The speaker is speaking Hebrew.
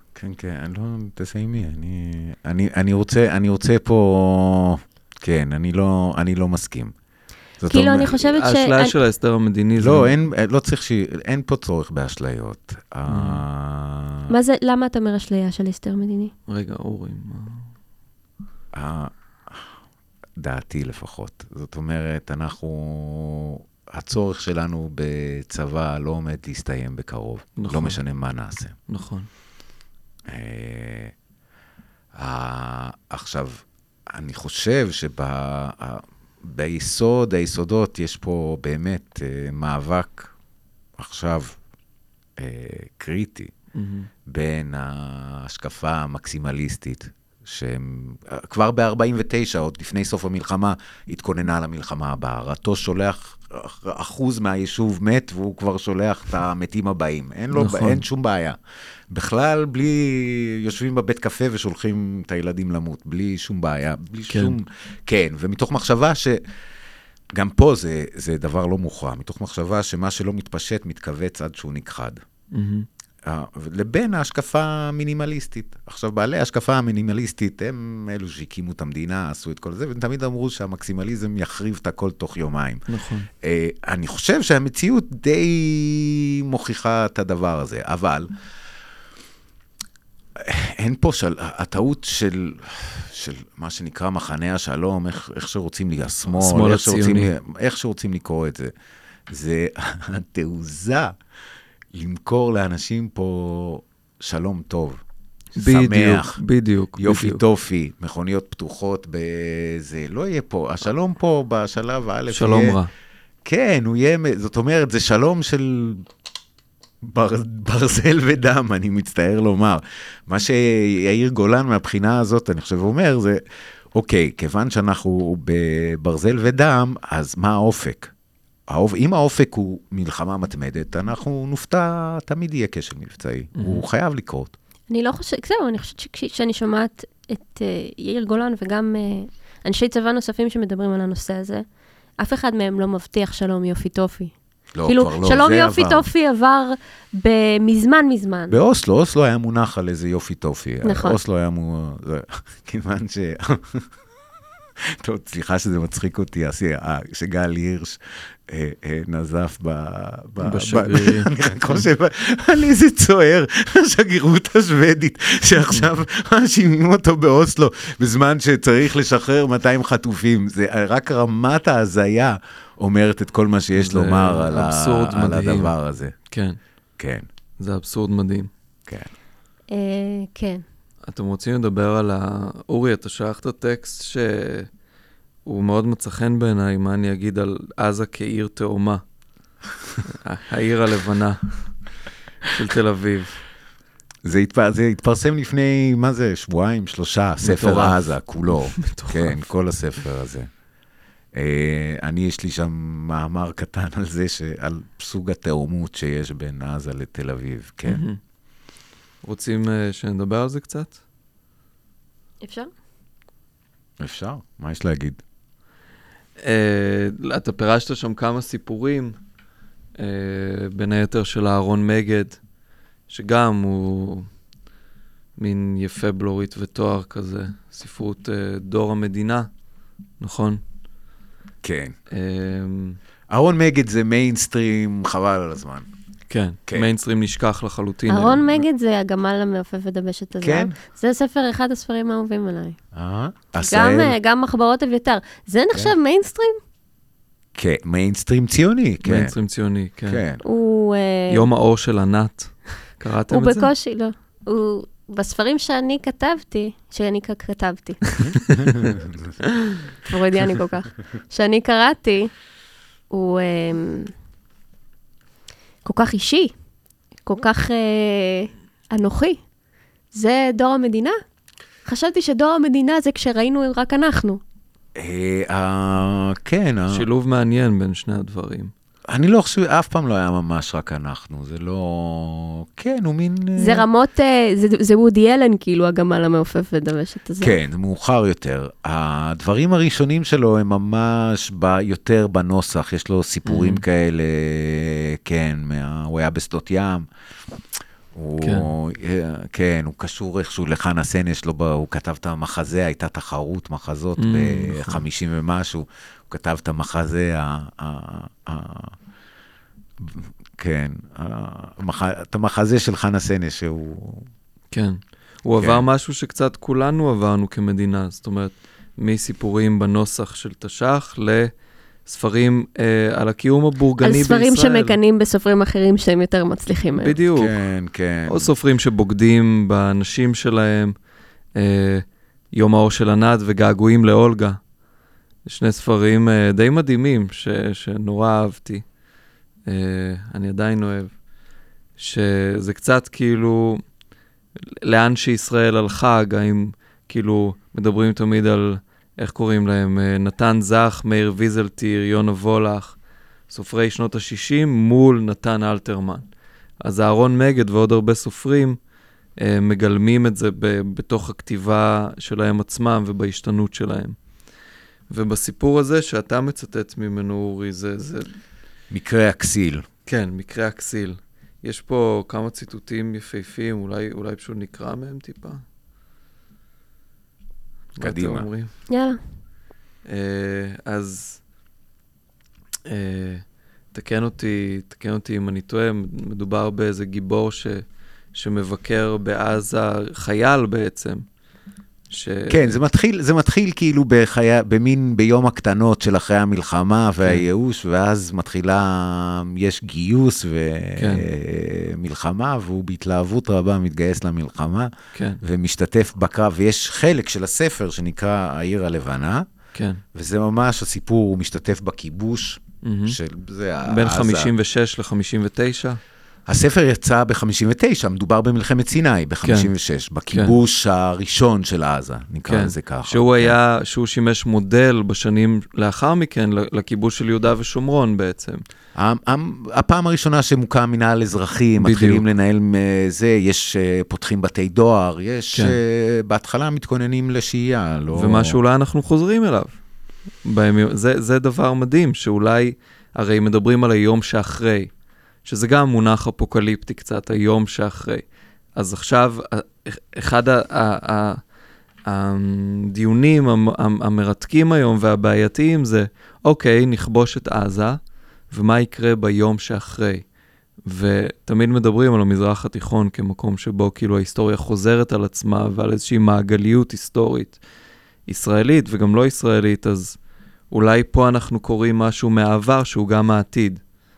כן, כן, אני לא, תסיימי, אני, אני, אני, רוצה, אני רוצה פה, כן, אני לא, אני לא מסכים. כאילו, אני חושבת ש... האשליה של ההסדר המדיני זה... לא, אין, לא צריך ש... אין פה צורך באשליות. Mm. מה זה, למה אתה אומר אשליה של הסדר מדיני? רגע, אורי, מה... דעתי לפחות. זאת אומרת, אנחנו, הצורך שלנו בצבא לא עומד להסתיים בקרוב. נכון. לא משנה מה נעשה. נכון. אה, עכשיו, אני חושב שביסוד, היסודות, יש פה באמת אה, מאבק עכשיו אה, קריטי mm-hmm. בין ההשקפה המקסימליסטית שהם כבר ב-49, עוד לפני סוף המלחמה, התכוננה למלחמה הבאה. רטו שולח, אחוז מהיישוב מת, והוא כבר שולח את המתים הבאים. אין, לו, נכון. אין שום בעיה. בכלל, בלי... יושבים בבית קפה ושולחים את הילדים למות, בלי שום בעיה, בלי כן. שום... כן, ומתוך מחשבה ש... גם פה זה, זה דבר לא מוכרע, מתוך מחשבה שמה שלא מתפשט מתכווץ עד שהוא נכחד. Mm-hmm. לבין ההשקפה המינימליסטית. עכשיו, בעלי ההשקפה המינימליסטית הם אלו שהקימו את המדינה, עשו את כל זה, והם תמיד אמרו שהמקסימליזם יחריב את הכל תוך יומיים. נכון. אה, אני חושב שהמציאות די מוכיחה את הדבר הזה, אבל אין פה של... הטעות של, של מה שנקרא מחנה השלום, איך, איך שרוצים לי, השמאל, השמאל איך, שרוצים, איך שרוצים לקרוא את זה, זה התעוזה. למכור לאנשים פה שלום טוב. בדיוק, שמח, בדיוק. יופי בדיוק. טופי, מכוניות פתוחות בזה, לא יהיה פה, השלום פה בשלב א' שלום יהיה, רע. כן, הוא יהיה, זאת אומרת, זה שלום של בר, ברזל ודם, אני מצטער לומר. מה שיאיר גולן מהבחינה הזאת, אני חושב, אומר, זה, אוקיי, כיוון שאנחנו בברזל ודם, אז מה האופק? האופ... אם האופק הוא מלחמה מתמדת, אנחנו נופתע, תמיד יהיה כשל מבצעי. הוא חייב לקרות. אני לא חושבת, זהו, אני חושבת שכשאני שומעת את uh, יאיר גולן וגם uh, אנשי צבא נוספים שמדברים על הנושא הזה, אף אחד מהם לא מבטיח שלום יופי טופי. לא, כאילו, כבר לא, שלום יופי עבר. טופי עבר ב- מזמן מזמן. באוסלו, אוסלו היה מונח על איזה יופי טופי. נכון. אוסלו היה מו... זה- כיוון ש... טוב, סליחה שזה מצחיק אותי, אה, שגל הירש אה, אה, נזף ב... בשגרירים. ב- אני רק חושב על איזה צוער, השגרירות השוודית, שעכשיו מאשימים אותו באוסלו, בזמן שצריך לשחרר 200 חטופים. זה רק רמת ההזיה אומרת את כל מה שיש לומר על ה-. הדבר הזה. כן, כן, זה אבסורד מדהים. כן. כן. אתם רוצים לדבר על ה... אורי, אתה שלחת טקסט שהוא מאוד מצא חן בעיניי, מה אני אגיד על עזה כעיר תאומה. העיר הלבנה של תל אביב. זה, התפ... זה התפרסם לפני, מה זה, שבועיים, שלושה, ספר מטורף. עזה, כולו. מטורף. כן, כל הספר הזה. אה, אני, יש לי שם מאמר קטן על זה, ש... על סוג התאומות שיש בין עזה לתל אביב, כן. מהמם. רוצים אה, שנדבר על זה קצת? אפשר? אפשר, מה יש להגיד? אה, אתה פירשת שם כמה סיפורים, אה, בין היתר של אהרון מגד, שגם הוא מין יפה בלורית ותואר כזה, ספרות אה, דור המדינה, נכון? כן. אה, אהרון מגד זה מיינסטרים, חבל על הזמן. כן, כן. מיינסטרים נשכח לחלוטין. אהרון. מגד זה הגמל המעופף ודבשת הזהב. כן? זה ספר, אחד הספרים האהובים עליי. אה? גם, עשהאל? אה, גם מחברות אביתר. זה נחשב מיינסטרים? כן, מיינסטרים ציוני, כן. מיינסטרים ציוני, כן. כן. הוא... אה, יום האור של ענת, קראתם הוא את זה? בקושי, לא. הוא... בספרים שאני כתבתי, שאני כתבתי, פרוידיאני כל כך, שאני קראתי, הוא כל כך אישי, כל כך אה, אנוכי. זה דור המדינה? חשבתי שדור המדינה זה כשראינו רק אנחנו. אה, אה, כן, אה, שילוב מעניין בין שני הדברים. אני לא חושב, אף פעם לא היה ממש רק אנחנו, זה לא... כן, הוא מין... אה, זה רמות, אה, זה, זה וודי אלן, כאילו, הגמל המעופף ודבשת הזה. כן, מאוחר יותר. הדברים הראשונים שלו הם ממש ב, יותר בנוסח, יש לו סיפורים Mhm. כאלה, כן, מה, הוא היה בשדות ים. הוא, כן. כן. הוא קשור איכשהו לחנה סנש, לא, ב- הוא כתב את המחזה, הייתה תחרות מחזות Mm, ב-50 נכון. ומשהו, הוא כתב את המחזה, ה, ה, ה, כן, המח, את המחזה של חנה סנש, שהוא... כן. הוא כן. עבר משהו שקצת כולנו עברנו כמדינה, זאת אומרת, מסיפורים בנוסח של תש"ח לספרים אה, על הקיום הבורגני על בישראל. ספרים שמקנאים בסופרים אחרים שהם יותר מצליחים מהם. בדיוק. כן, כן. או סופרים שבוגדים באנשים שלהם, אה, יום האור של ענת וגעגועים לאולגה. שני ספרים אה, די מדהימים ש, שנורא אהבתי. אה, אני עדיין אוהב. שזה קצת כאילו לאן שישראל הלכה, גם אם כאילו מדברים תמיד על, איך קוראים להם, אה, נתן זך, מאיר ויזלטיר, יונה וולך, סופרי שנות ה-60 מול נתן אלתרמן. אז אהרון מגד ועוד הרבה סופרים אה, מגלמים את זה ב- בתוך הכתיבה שלהם עצמם ובהשתנות שלהם. ובסיפור הזה שאתה מצטט ממנו, אורי, זה, זה מקרה הכסיל. כן, מקרה הכסיל. יש פה כמה ציטוטים יפהפים, אולי, אולי פשוט נקרא מהם טיפה. מה קדימה. יאללה. אה, אז אה, תקן אותי, תקן אותי אם אני טועה, מדובר באיזה גיבור ש, שמבקר בעזה, חייל בעצם, ש... כן, זה מתחיל, זה מתחיל כאילו בחיה, במין ביום הקטנות של אחרי המלחמה והייאוש, כן. ואז מתחילה, יש גיוס ומלחמה, כן. והוא בהתלהבות רבה מתגייס למלחמה, כן. ומשתתף בקרב, ויש חלק של הספר שנקרא העיר הלבנה, כן. וזה ממש הסיפור, הוא משתתף בכיבוש. Mm-hmm. של זה בין 56 ל-59? הספר יצא ב-59, מדובר במלחמת סיני ב-56, כן, בכיבוש כן. הראשון של עזה, נקרא כן, לזה ככה. שהוא כן. היה, שהוא שימש מודל בשנים לאחר מכן לכיבוש של יהודה ושומרון בעצם. הפעם הראשונה שמוקם מנהל אזרחי, בדיוק. מתחילים לנהל זה, יש, אה, פותחים בתי דואר, יש, כן. אה, בהתחלה מתכוננים לשהייה. לא... ומה שאולי אנחנו חוזרים אליו. בימים, זה, זה דבר מדהים, שאולי, הרי מדברים על היום שאחרי. שזה גם מונח אפוקליפטי קצת, היום שאחרי. אז עכשיו, אחד הדיונים המרתקים היום והבעייתיים זה, אוקיי, נכבוש את עזה, ומה יקרה ביום שאחרי? ותמיד מדברים על המזרח התיכון כמקום שבו כאילו ההיסטוריה חוזרת על עצמה ועל איזושהי מעגליות היסטורית ישראלית וגם לא ישראלית, אז אולי פה אנחנו קוראים משהו מהעבר שהוא גם העתיד.